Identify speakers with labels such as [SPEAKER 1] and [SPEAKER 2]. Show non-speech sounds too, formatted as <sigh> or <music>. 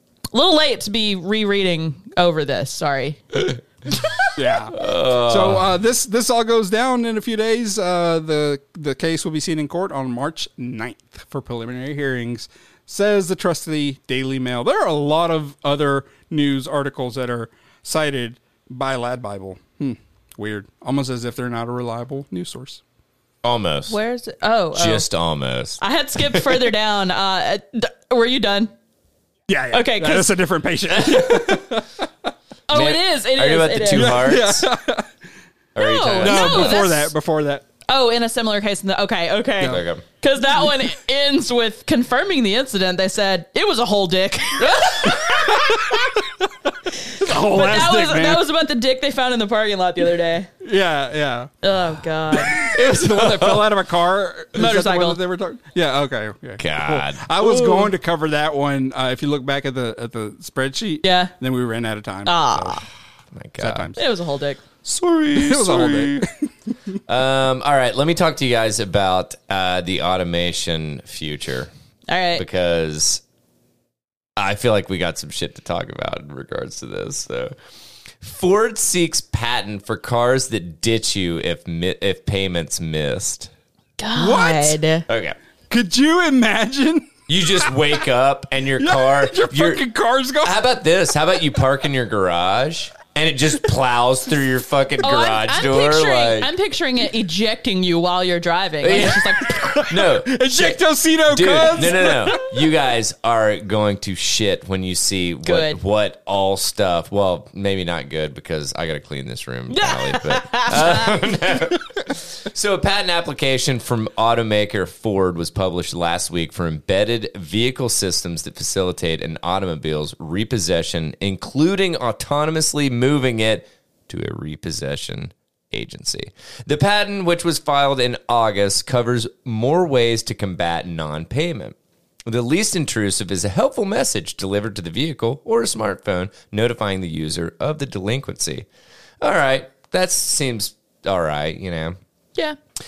[SPEAKER 1] a little late to be rereading over this. Sorry.
[SPEAKER 2] Yeah. so uh, this this all goes down in a few days. Uh, the the case will be seen in court on March 9th for preliminary hearings. Says the trustee Daily Mail. There are a lot of other news articles that are cited by Lad Bible. Hmm. Weird. Almost as if they're not a reliable news source.
[SPEAKER 3] Almost.
[SPEAKER 1] Where's it? Oh, oh.
[SPEAKER 3] Just almost.
[SPEAKER 1] I had skipped further down. Uh, d- were you done?
[SPEAKER 2] Yeah. yeah.
[SPEAKER 1] Okay, 'cause-
[SPEAKER 2] That's a
[SPEAKER 1] <laughs>
[SPEAKER 2] different patient.
[SPEAKER 1] Oh,
[SPEAKER 3] Man,
[SPEAKER 1] it is. It
[SPEAKER 3] Are you
[SPEAKER 1] is,
[SPEAKER 3] about
[SPEAKER 1] it
[SPEAKER 3] the
[SPEAKER 1] is.
[SPEAKER 3] two
[SPEAKER 2] <laughs>
[SPEAKER 3] hearts? Or are you
[SPEAKER 1] No,
[SPEAKER 3] talking
[SPEAKER 1] no.
[SPEAKER 3] about-
[SPEAKER 2] before
[SPEAKER 1] that's-
[SPEAKER 2] that. Before that.
[SPEAKER 1] Oh, in a similar case. in the- Okay, okay.
[SPEAKER 3] Okay.
[SPEAKER 1] Because that one ends with confirming the incident. They said it was a whole dick. <laughs>
[SPEAKER 2] Oh,
[SPEAKER 1] But that was that was about the dick they found in the parking lot the other day.
[SPEAKER 2] yeah. Yeah.
[SPEAKER 1] Oh God.
[SPEAKER 2] It was the one that fell out of a car. Is that the one
[SPEAKER 1] Motorcycle.
[SPEAKER 2] that they were talking. Yeah. Okay. okay.
[SPEAKER 3] God.
[SPEAKER 2] I was going to cover that one. Uh, if you look back at the at the spreadsheet,
[SPEAKER 1] Yeah.
[SPEAKER 2] Then we ran out of time.
[SPEAKER 1] Ah.
[SPEAKER 3] My
[SPEAKER 2] so,
[SPEAKER 3] God.
[SPEAKER 1] <laughs>
[SPEAKER 2] times.
[SPEAKER 1] It was a whole dick.
[SPEAKER 3] Sorry.
[SPEAKER 2] <laughs> It was a whole day.
[SPEAKER 3] Um, all right, let me talk to you guys about uh, the automation future
[SPEAKER 1] All right.
[SPEAKER 3] because I feel like we got some shit to talk about in regards to this. So, Ford seeks patent for cars that ditch you if mi- if payments missed.
[SPEAKER 1] God.
[SPEAKER 3] Okay,
[SPEAKER 2] Could you imagine <laughs>
[SPEAKER 3] you just wake up and your car
[SPEAKER 2] your
[SPEAKER 3] your-
[SPEAKER 2] fucking car's
[SPEAKER 3] <laughs>
[SPEAKER 2] gone?
[SPEAKER 3] How about this? How about you park in your garage and it just plows through your fucking
[SPEAKER 1] Oh, I'm,
[SPEAKER 3] garage
[SPEAKER 1] I'm
[SPEAKER 3] door?
[SPEAKER 1] picturing
[SPEAKER 3] like,
[SPEAKER 1] I'm picturing it ejecting you while you're driving. Like, it's just like <laughs>
[SPEAKER 3] no,
[SPEAKER 2] Ejectocito,
[SPEAKER 3] Dude, no,
[SPEAKER 2] cuz.
[SPEAKER 3] no, no. You guys are going to shit when you see what
[SPEAKER 1] Good.
[SPEAKER 3] what all stuff. Well, maybe not good because I got to clean this room. Allie, but, uh, no. So, a patent application from automaker Ford was published last week for embedded vehicle systems that facilitate an automobile's repossession, including autonomously moving it to a repossession agency. The patent, which was filed in August, covers more ways to combat non payment. The least intrusive is a helpful message delivered to the vehicle or a smartphone notifying the user of the delinquency. All right, that seems all right, you know.
[SPEAKER 1] yeah.